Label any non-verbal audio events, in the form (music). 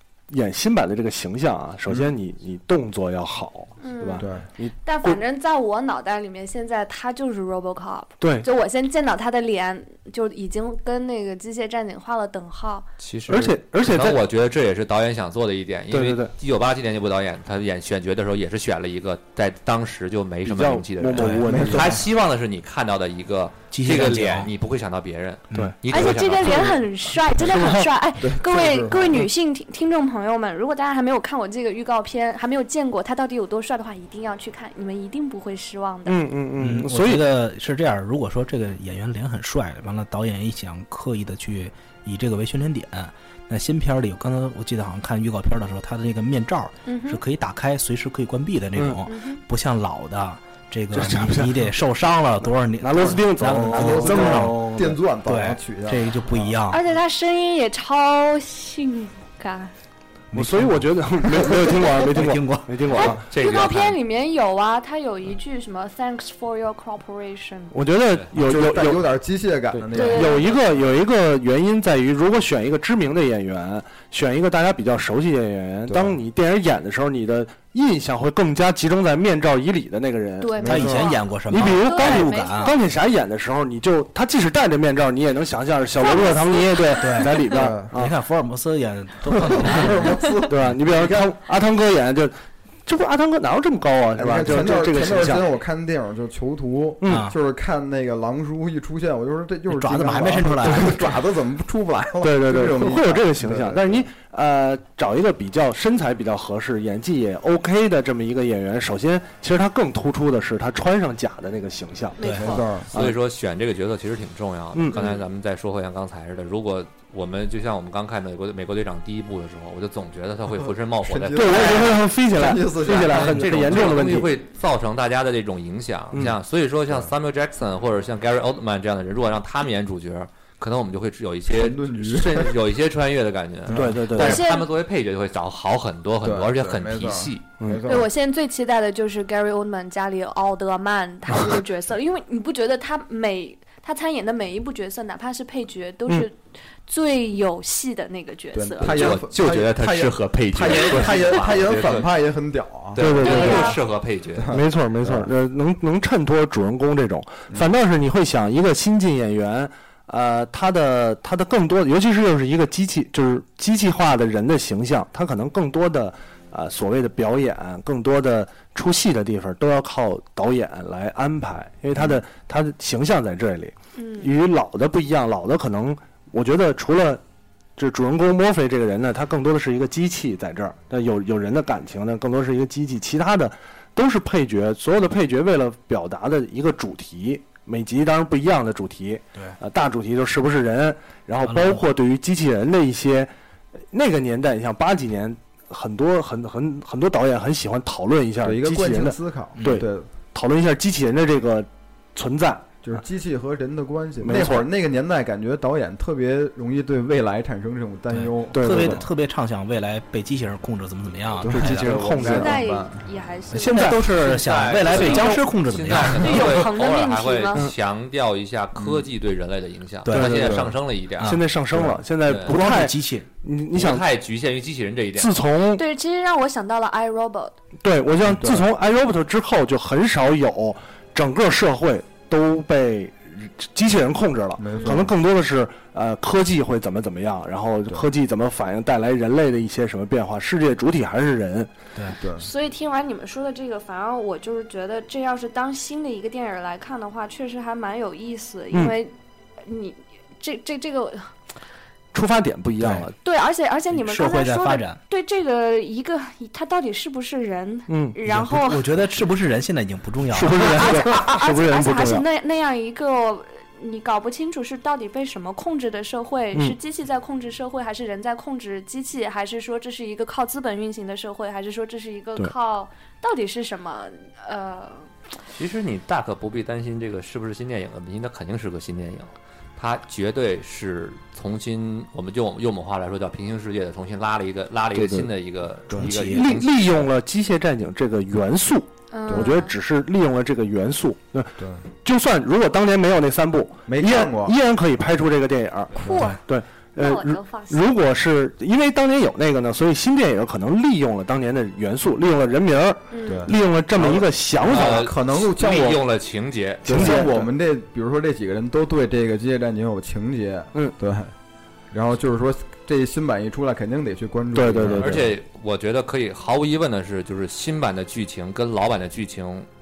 演新版的这个形象啊，首先你你动作要好，对吧嗯，对，但反正在我脑袋里面，现在他就是 RoboCop，对，就我先见到他的脸，就已经跟那个机械战警画了等号。其实而且而且可能在我觉得这也是导演想做的一点，因对对为对一九八七年这部导演他演选角的时候也是选了一个在当时就没比什么较名气的默人，默无闻的没人错他希望的是你看到的一个机这械个战警脸，你不会想到别人，对你只而会想且这到个脸很帅，真的很帅。哎，各就是位嘛各位女性听听众朋友们，如果大家还没有看我这个预告片，还没有见过他到底有多帅的话，一定要去看，你们一定不会失望的。嗯嗯嗯，我所觉以得是这样。如果说这个演员脸很帅，完了导演也想刻意的去以这个为宣传点，那新片儿里，我刚才我记得好像看预告片儿的时候，他的这个面罩嗯是哼，可以打开，随时可以关闭的那种，嗯哼，不像老的这个这这不你像你得受伤了多少年拿螺丝钉走，啊拿螺丝钉走电钻把它对取下，这个就不一样。而且他声音也超性感。没所以我觉得没有没有听过啊，没听没过，听过，没听过啊。这个预要看告片里面有啊，他有一句什么 “Thanks for your cooperation”。我觉得有就是有带有有点机械感的那对种。有一个有一个原因在于，如果选一个知名的演员，选一个大家比较熟悉的演员，对当你电影演的时候，你的印象会更加集中在面罩以里的那个人。对，他没以错前演过什么？你比如钢对铁没错钢铁侠演的时候，你就他即使戴着面罩，你也能想象是小罗伯特·唐尼对在里边儿你啊，看福尔摩斯演多 (laughs) 对吧？你比方说阿汤哥演就这不是阿汤哥哪有这么高啊，是你吧？看就前就段这个前形段时象，间我看电影就《囚徒》，嗯啊就是看那个狼叔一出现，我就说这就是爪金子怎刚么还没狼伸出来啊对 (laughs) 爪子怎么出不来了？对对对，会就这种会有这个形象。对但是你呃，找一个比较身材比较合适、演技也 OK 的这么一个演员，首先其实他更突出的是他穿上甲的那个形象。没对没错错，儿，所以说选这个角色其实挺重要的。嗯刚才咱们再说回像刚才似的，如果我们就像我们刚看美国美国队长第一部的时候，我就总觉 (laughs) 得他会浑身冒火的神经对，我也觉得他飞起来，神飞经四起射来很啊这很种严这重种的问东西题。会造成大家的这种影响。嗯像所以说，像 Samuel Jackson 或者像 Gary Oldman 这样的人，如果让他们演主角，可能我们就会有一些混沌局甚有一些穿越的感觉。对对对但对，是他们作为配角就会找好很多很多，对而且对很没提错戏。没错对，我儿。现在最期待的就是 Gary Oldman 家里奥德曼他这个 (laughs) 角色，因为你不觉得他每他参演的每一部角色，哪怕是配角，都嗯是最有戏的那个角对色。他演就就觉得他演适合配角，他演他 (laughs) 演他我演觉得反派也很屌啊！对对对我觉得对他对就适合配角。 (laughs) 没错没错，呃，能能衬托主人公这种，反倒是你会想一个新晋演员，呃，他的他的更多，尤其是又是一个机器，就是机器化的人的形象，他可能更多的呃所谓的表演，更多的出戏的地方都要靠导演来安排，因为他的、他的形象在这里，嗯，与老的不一样，老的可能我觉得除了。这主人公墨菲这个人呢，他更多的是一个机器在这儿，那有有人的感情呢，更多是一个机器，其他的都是配角，所有的配角为了表达的一个主题，每集当然不一样的主题，对呃，大主题就是不是人，然后完了包括对于机器人的一些，呃那个年代，你像八几年，很多很很很多导演很喜欢讨论一下有一个机器惯人性的，思考，对对，讨论一下机器人的这个存在，就是机器和人的关系。没那错会儿那个年代，感觉导演特别容易对未来产生这种担忧。对特对别对特别畅想未来被机器人控制怎么怎么样啊对之类的机器人控制现在怎也么办也还是现在都是想未来被僵尸控制怎现么在样？可能这会种横的偶尔命还会题吗强调一下科技对人类的影响，对它对现在对上升了一点儿，现在上升了，现在对不不光太是，机器，你不你想，太局限于机器人这一点。自从对，其实让我想到了 I Robot，对，我嗯像对自从 iRobot 之后，就很少有整个社会都被机器人控制了。没错，可能更多的是呃科技会怎么怎么样，然后科技怎么反应带来人类的一些什么变化，世界主体还是人。对，所以听完你们说的这个，反而我就是觉得，这要是当新的一个电影来看的话，确实还蛮有意思，嗯因为你。这这这个出发点不一样了，对，而且而且你们社刚才会在说发的展。对这个一个他到底是不是人，嗯， (laughs) 然也后不我觉得是不是人现在已经不重要是了，不是人？对是不是嗯 (laughs) 而人且不还重是要？那那样一个你搞不清楚是到底被什么控制的社会，嗯是机器在控制社会，还是人在控制机器，还是说这是一个靠资本运行的社会，还是说这是一个对靠到底是什么？呃，其实你大可不必担心这个是不是新电影的问题，它肯定是个新电影，它绝对是重新，我们用用我们话来说叫平行世界的，重新拉了一个拉了一个对对新的一个重一个启一个利东西利用了机械战警这个元素，嗯，我觉得只是利用了这个元素。那对，就算如果当年没有那三部，没依看然过依然可以拍出这个电影。酷，呃那，我就放心。如果是因为当年有那个呢，所以新电影可能利用了当年的元素，利用了人名儿，嗯对，利用了这么一个想法呃，可能像利我用了情节，情节像我们这，比如说这几个人都对这个《机械战警》有情节，嗯，对。然后就是说，这新版一出来，肯定得去关注一对下。对对而且我觉得可以毫无疑问的是，就是新版的剧情跟老版的剧情